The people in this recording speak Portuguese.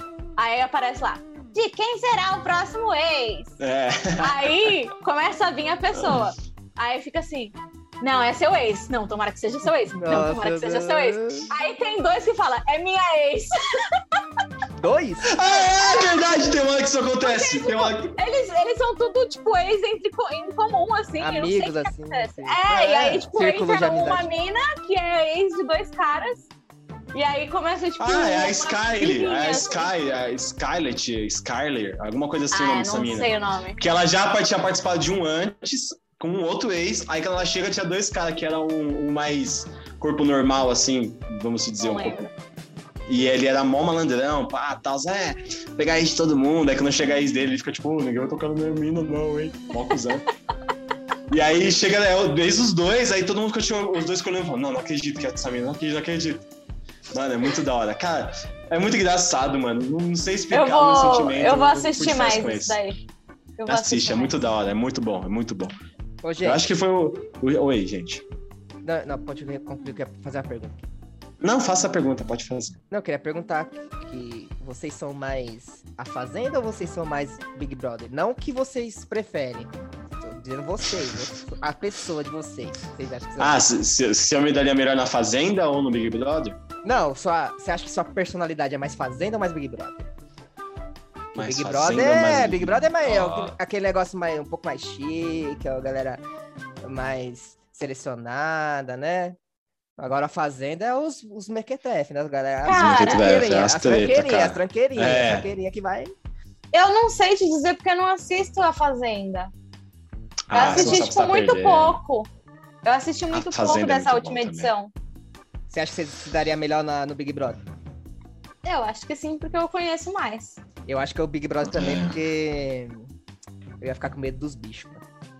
aí aparece lá. De quem será o próximo ex? É, Aí começa a vir a pessoa. Aí fica assim: Não, é seu ex. Não, tomara que seja seu ex. Não, tomara que seja seu ex. Aí tem dois que falam, é minha ex. Dois? Ah, é verdade, tem hora que isso acontece. Tem é hora que... Eles, eles são tudo, tipo, ex entre, co- em comum, assim. eu não sei o Amigos, que assim. acontece. assim. É, e É, aí, tipo, círculo de entra uma amizade. mina que é ex de dois caras. E aí começa, tipo. Ah, é uma a Skyler, filhinha, a assim. Sky, é a Skylet, Skyler, alguma coisa assim o Ah, nome dessa não mina. sei o nome. Que ela já tinha participado de um antes, com um outro ex, aí quando ela chega tinha dois caras que era um, um mais corpo normal, assim, vamos dizer Não um lembro. pouco. E ele era mó malandrão, pá, tal, Zé, pegar ex de todo mundo. Aí quando chega a ex dele, ele fica tipo, ô, ninguém vai tocar no meu mina não, hein? Mó cuzão. E aí chega, né, o- desde os dois, aí todo mundo continua, os dois colhendo e falando, não, não acredito que é essa mina, não acredito, não acredito. Mano, é muito da hora. Cara, é muito engraçado, mano. Não, não sei Eu explicar o meu vou, um sentimento. eu vou por assistir trás mais com isso daí. Eu vou Assiste, é mais. muito da hora, é muito bom, é muito bom. Ô, Eu gente, acho que foi o. o- Oi, gente. não, não, pode concluir, que eu ia fazer uma pergunta. Não, faça a pergunta, pode fazer. Não, eu queria perguntar que vocês são mais a Fazenda ou vocês são mais Big Brother? Não o que vocês preferem. Tô dizendo vocês, né? a pessoa de vocês. Vocês acham que são... Ah, se, se, se eu me daria melhor na Fazenda ou no Big Brother? Não, sua, você acha que sua personalidade é mais Fazenda ou mais Big Brother? Porque Mais Big fazenda, Brother, mais Ah, é, Big Brother é, mais, é Ó. o- aquele negócio mais, um pouco mais chique, é a galera mais selecionada, né? Agora a Fazenda é os, os mequetrefe, né? As galera, Cara, as Mequetrefe, tranqueirinhas, é, as as treta, tranqueirinhas, cara. as tranqueirinhas, É. as tranqueirinhas que vai... Eu não sei te dizer porque eu não assisto A Fazenda. Eu Ah, você assisti, não sabe o que tipo, tá muito perdendo. pouco. Eu assisti muito pouco Fazenda é dessa muito bom última também. edição. Você acha que você se daria melhor na- no Big Brother? Eu acho que sim, porque eu conheço mais. Eu acho que é o Big Brother também, É. porque eu ia ficar com medo dos bichos. mano.